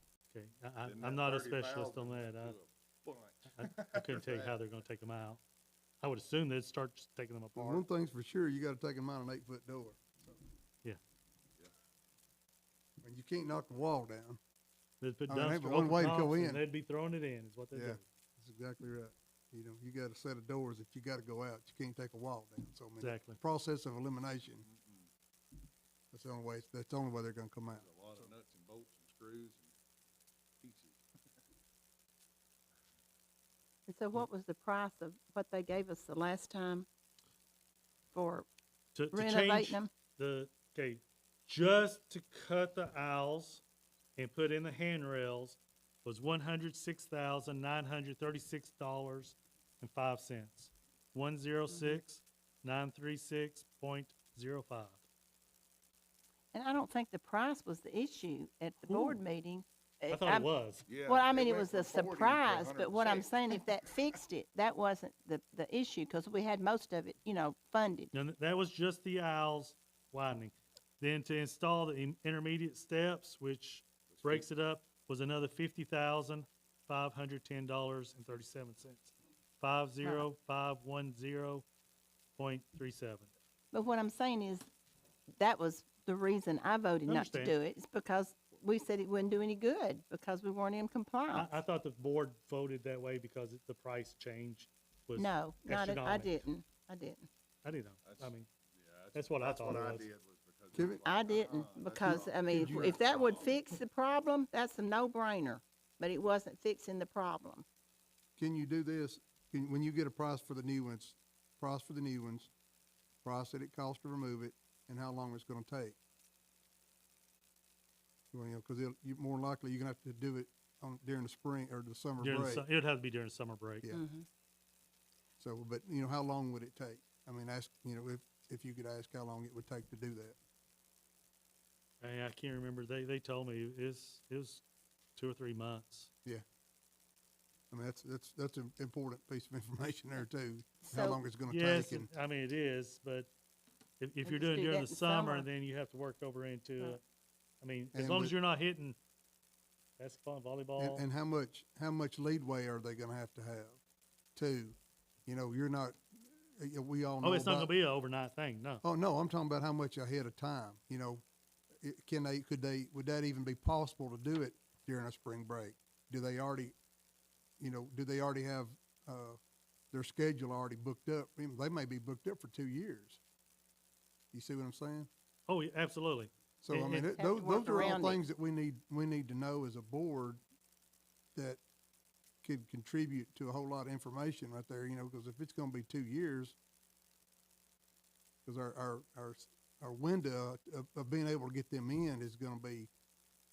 Okay, I, I- Then I'm that not a 30,000 specialist on that. to I, a bunch. I couldn't tell you how they're gonna take them out. I would assume they'd start just taking them Well, one apart. thing's for sure, you gotta take them out an eight-foot door. Yeah. Yeah. And you can't knock the wall down. They'd put I mean, they have dumpster one over way to go tops and in. they'd be throwing it in, is what they Yeah. do. That's exactly right. You know, you got a set of doors that you gotta go out. You can't take a wall down. So, I mean, Exactly. process of Mm-hmm. elimination. That's the only way, that's the only way they're gonna come out. There's a lot of nuts and bolts and screws and pieces. And so what was the price of what they gave us the last time for To, to change renovating them? the, okay, just to cut the aisles and put in the handrails was one hundred six thousand nine hundred thirty-six dollars and five cents. One zero six, nine three six point zero five. And I don't think the price was the issue at the board meeting. I thought it was. Yeah. Well, I mean, it was a surprise, but what I'm saying, if that fixed it, that wasn't the, the issue, cause we had most of it, you know, funded. Now, th- that was just the aisles widening. Then to install the in- intermediate steps, which breaks it up, was another fifty thousand, five hundred ten dollars and thirty-seven cents. Five zero, five one zero point three seven. But what I'm saying is, that was the reason I voted not to Understand. do it, it's because we said it wouldn't do any good, because we weren't in I, compliance. I thought the board voted that way because it- the price change was. No, not, at- I astronomic. didn't, I didn't. I didn't know. I That's- mean, Yeah, that's what I That's thought what it I was. did was because. it Give was it- like, I didn't, Uh, uh-uh, that's because, wrong. I mean, if- if that would fix the problem, that's a no-brainer, but it wasn't fixing the problem. Can you do this, can, when you get a price for the new ones, price for the new ones, price that it costs to remove it, and how long it's gonna take? Well, you know, cause it'll, you, more likely, you're gonna have to do it on, during the spring or the summer during, break. su- it would have to be during summer break. Yeah. Mhm. So, but, you know, how long would it take? I mean, ask, you know, if, if you could ask how long it would take to do that. Hey, I can't remember. They, they told me it's, it was two or three months. I mean, that's, that's, that's an important piece of information there too, how So- long it's gonna Yes, take and, it- I mean, it is, but if, if They you're just doing do during that the in summer, summer. then you have to work over into Right. it. I mean, as And long with- as you're not hitting basketball, and, volleyball, and how much, how much leadway are they gonna have to have too? You know, you're not, uh, yeah, we all know oh, it's not gonna about- be an overnight thing, no. Oh, no, I'm talking about how much ahead of time, you know, it, can they, could they, would that even be possible to do it during a spring break? Do they already, you know, do they already have, uh, their schedule already booked up? I mean, they may be booked up for two years. You see what I'm saying? Oh, yeah, absolutely. So, It- I it- mean, it- to those, work those are all around it. things that we need, we need to know as a board that could contribute to a whole lot of information right there, you know, because if it's gonna be two years, because our, our, our, s- our window of, of being able to get them in is gonna be